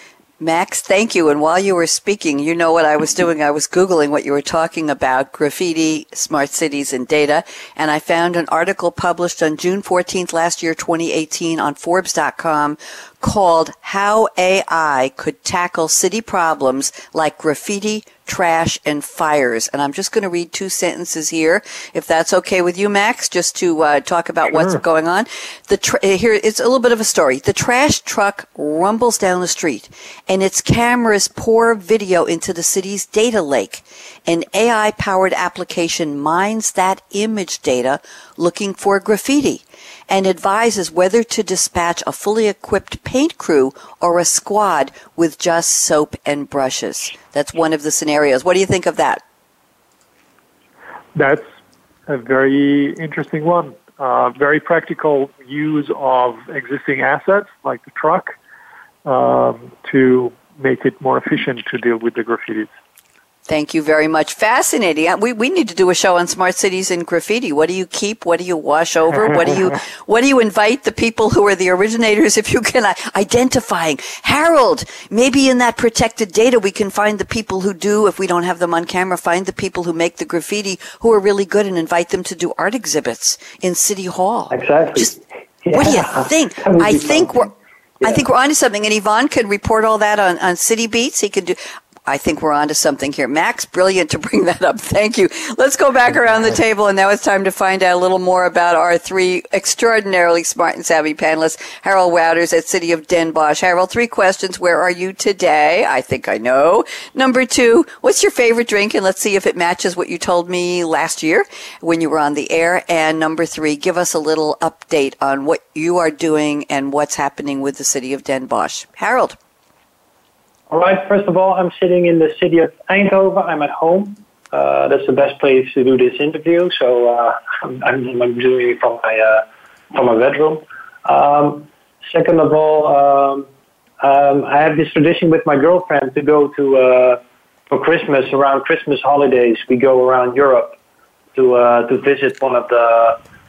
Max, thank you. And while you were speaking, you know what I was doing? I was Googling what you were talking about, graffiti, smart cities, and data. And I found an article published on June 14th last year, 2018 on Forbes.com called How AI Could Tackle City Problems Like Graffiti, Trash, and Fires. And I'm just going to read two sentences here, if that's okay with you, Max, just to uh, talk about sure. what's going on. The tra- here, it's a little bit of a story. The trash truck rumbles down the street, and its cameras pour video into the city's data lake. An AI powered application mines that image data looking for graffiti and advises whether to dispatch a fully equipped paint crew or a squad with just soap and brushes. That's one of the scenarios. What do you think of that? That's a very interesting one. Uh, very practical use of existing assets like the truck um, to make it more efficient to deal with the graffitis. Thank you very much. Fascinating. Uh, we, we need to do a show on smart cities and graffiti. What do you keep? What do you wash over? What do you what do you invite the people who are the originators if you can uh, identifying? Harald, maybe in that protected data we can find the people who do if we don't have them on camera, find the people who make the graffiti who are really good and invite them to do art exhibits in City Hall. Exactly. Just, yeah. What do you think? I think fun. we're yeah. I think we're onto something and Ivan could report all that on, on Citibeats. He could do I think we're onto something here. Max, brilliant to bring that up. Thank you. Let's go back around the table, and now it's time to find out a little more about our three extraordinarily smart and savvy panelists. Harald Wouters at City of Den Bosch. Harald, three questions. Where are you today? I think I know. Number two, what's your favorite drink? And let's see if it matches what you told me last year when you were on the air. And number three, give us a little update on what you are doing and what's happening with the City of Den Bosch. Harald. All right. First of all, I'm sitting in the city of Eindhoven. I'm at home. Uh, that's the best place to do this interview. So uh, I'm, I'm, doing it from my uh, from my bedroom. Um, second of all, um, um, I have this tradition with my girlfriend to go to uh, for Christmas around Christmas holidays. We go around Europe to uh, to visit one of the